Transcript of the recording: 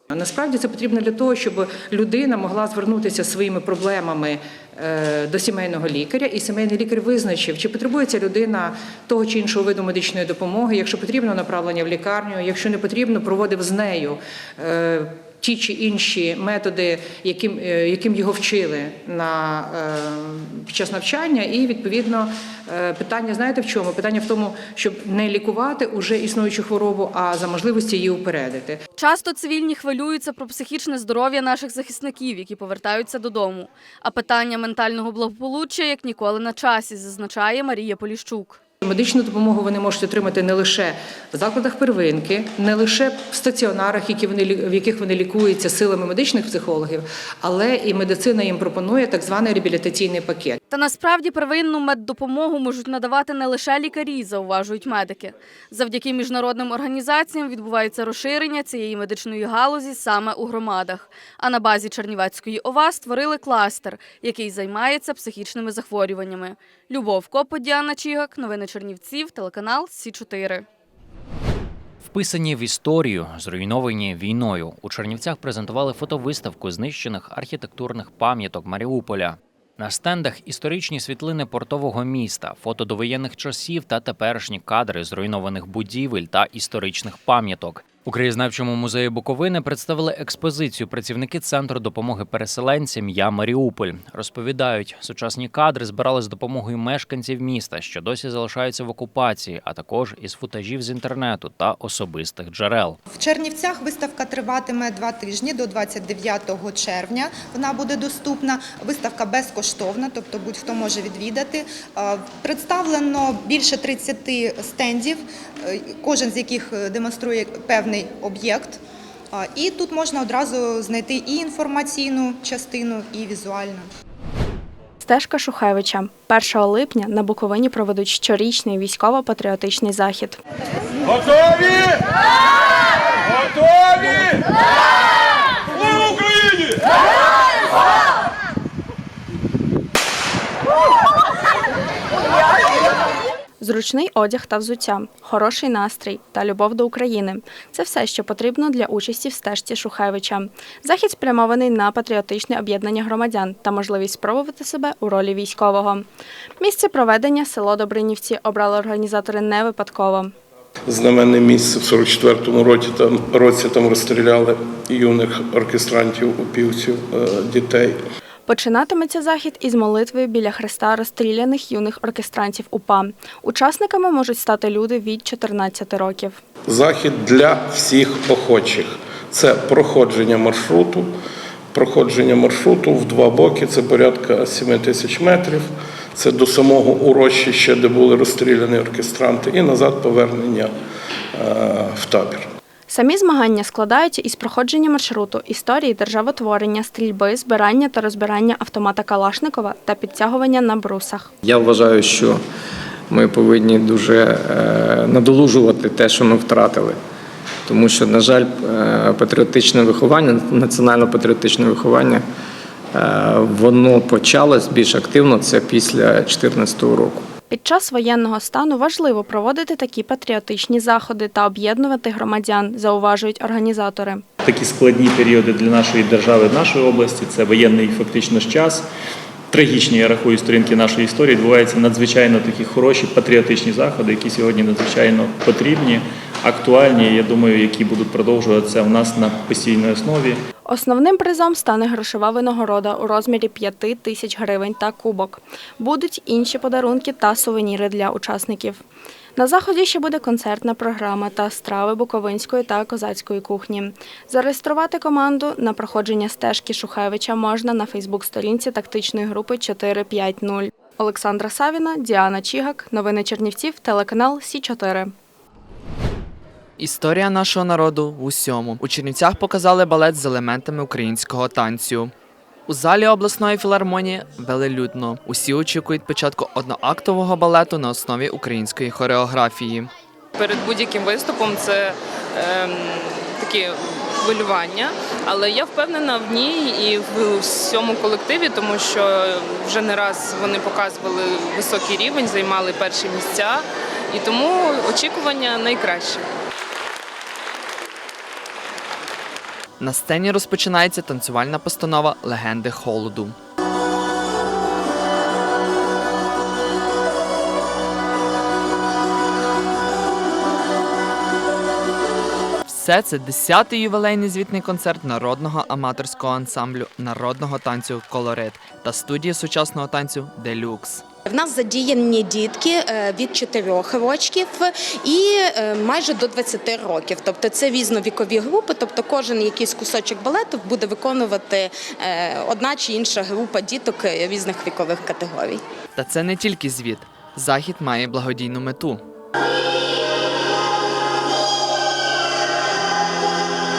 Насправді це потрібно для того, щоб людина могла звернутися своїми проблемами до сімейного лікаря, і сімейний лікар визначив, чи потребує ця людина того чи іншого виду медичної допомоги, якщо потрібно направлення в лікарню, якщо не потрібно, проводив з нею. е, Ті чи інші методи, яким, е, яким його вчили на е, під час навчання, і відповідно е, питання знаєте в чому? Питання в тому, щоб не лікувати уже існуючу хворобу, а за можливості її упередити. Часто цивільні хвилюються про психічне здоров'я наших захисників, які повертаються додому. А питання ментального благополуччя як ніколи на часі, зазначає Марія Поліщук. Медичну допомогу вони можуть отримати не лише в закладах первинки, не лише в стаціонарах, які вони в яких вони лікуються силами медичних психологів, але і медицина їм пропонує так званий реабілітаційний пакет. Та насправді первинну меддопомогу можуть надавати не лише лікарі, зауважують медики. Завдяки міжнародним організаціям відбувається розширення цієї медичної галузі саме у громадах. А на базі Чернівецької ОВА створили кластер, який займається психічними захворюваннями. Любов Копо, Діана Чігак, новини Чернівців, телеканал Сі 4 Вписані в історію, зруйновані війною. У Чернівцях презентували фотовиставку знищених архітектурних пам'яток Маріуполя. На стендах історичні світлини портового міста, фото довоєнних часів та теперішні кадри зруйнованих будівель та історичних пам'яток. У краєзнавчому музеї Буковини представили експозицію працівники центру допомоги переселенцям Я Маріуполь. Розповідають, сучасні кадри збирали з допомогою мешканців міста, що досі залишаються в окупації, а також із футажів з інтернету та особистих джерел. В Чернівцях виставка триватиме два тижні до 29 червня. Вона буде доступна. Виставка безкоштовна, тобто будь-хто може відвідати. Е, Представлено більше 30 стендів, е, кожен з яких е, демонструє певний об'єкт. Е, І тут можна одразу знайти і інформаційну частину, і візуальну. Стежка Шухевича 1 липня на Буковині проведуть щорічний військово-патріотичний захід. Готові? Готові? Слава Україні! Зручний одяг та взуття, хороший настрій та любов до України це все, що потрібно для участі в стежці Шухевича. Захід спрямований на патріотичне об'єднання громадян та можливість спробувати себе у ролі військового. Місце проведення село Добринівці обрали організатори не випадково. Знаменне місце в 44-му році там, році там розстріляли юних оркестрантів, упівців, е, дітей. Починатиметься захід із молитвою біля хреста розстріляних юних оркестрантів УПА. Учасниками можуть стати люди від 14 років. Захід для всіх охочих. Це проходження маршруту. Проходження маршруту в два боки це порядка 7 тисяч метрів. Це до самого урочища, де були розстріляні оркестранти, і назад повернення е, в табір. Самі змагання складаються із проходження маршруту, історії державотворення, стрільби, збирання та розбирання автомата Калашникова та підтягування на брусах. Я вважаю, що ми повинні дуже е, надолужувати те, що ми втратили. Тому що, на жаль, е, патріотичне виховання, національно-патріотичне виховання, е, воно почалось більш активно це після 2014 року. Під час воєнного стану важливо проводити такі патріотичні заходи та об'єднувати громадян, зауважують організатори. такі складні періоди для нашої держави, нашої області. Це воєнний фактично час. Трагічні, я рахую, сторінки нашої історії відбуваються надзвичайно такі хороші патріотичні заходи, які сьогодні надзвичайно потрібні, актуальні. Я думаю, які будуть продовжуватися у нас на постійній основі. Основним призом стане грошова винагорода у розмірі 5 тисяч гривень та кубок. Будуть інші подарунки та сувеніри для учасників. На заході ще буде концертна програма та страви буковинської та козацької кухні. Зареєструвати команду на проходження стежки Шухевича можна на Фейсбук-сторінці тактичної групи 450. Олександра Савіна, Діана Чігак. Новини Чернівців, телеканал Сі 4 Історія нашого народу в усьому. У Чернівцях показали балет з елементами українського танцю. У залі обласної філармонії велелюдно. Усі очікують початку одноактового балету на основі української хореографії. Перед будь-яким виступом це ем, такі хвилювання, але я впевнена в ній і в всьому колективі, тому що вже не раз вони показували високий рівень, займали перші місця, і тому очікування найкраще. На сцені розпочинається танцювальна постанова Легенди холоду. Все це 10-й ювілейний звітний концерт народного аматорського ансамблю народного танцю Колорит та студії сучасного танцю Делюкс. В нас задіяні дітки е, від 4 років і е, майже до 20 років. Тобто це різновікові групи. Тобто кожен якийсь кусочок балету буде виконувати е, одна чи інша група діток різних вікових категорій. Та це не тільки звіт. Захід має благодійну мету.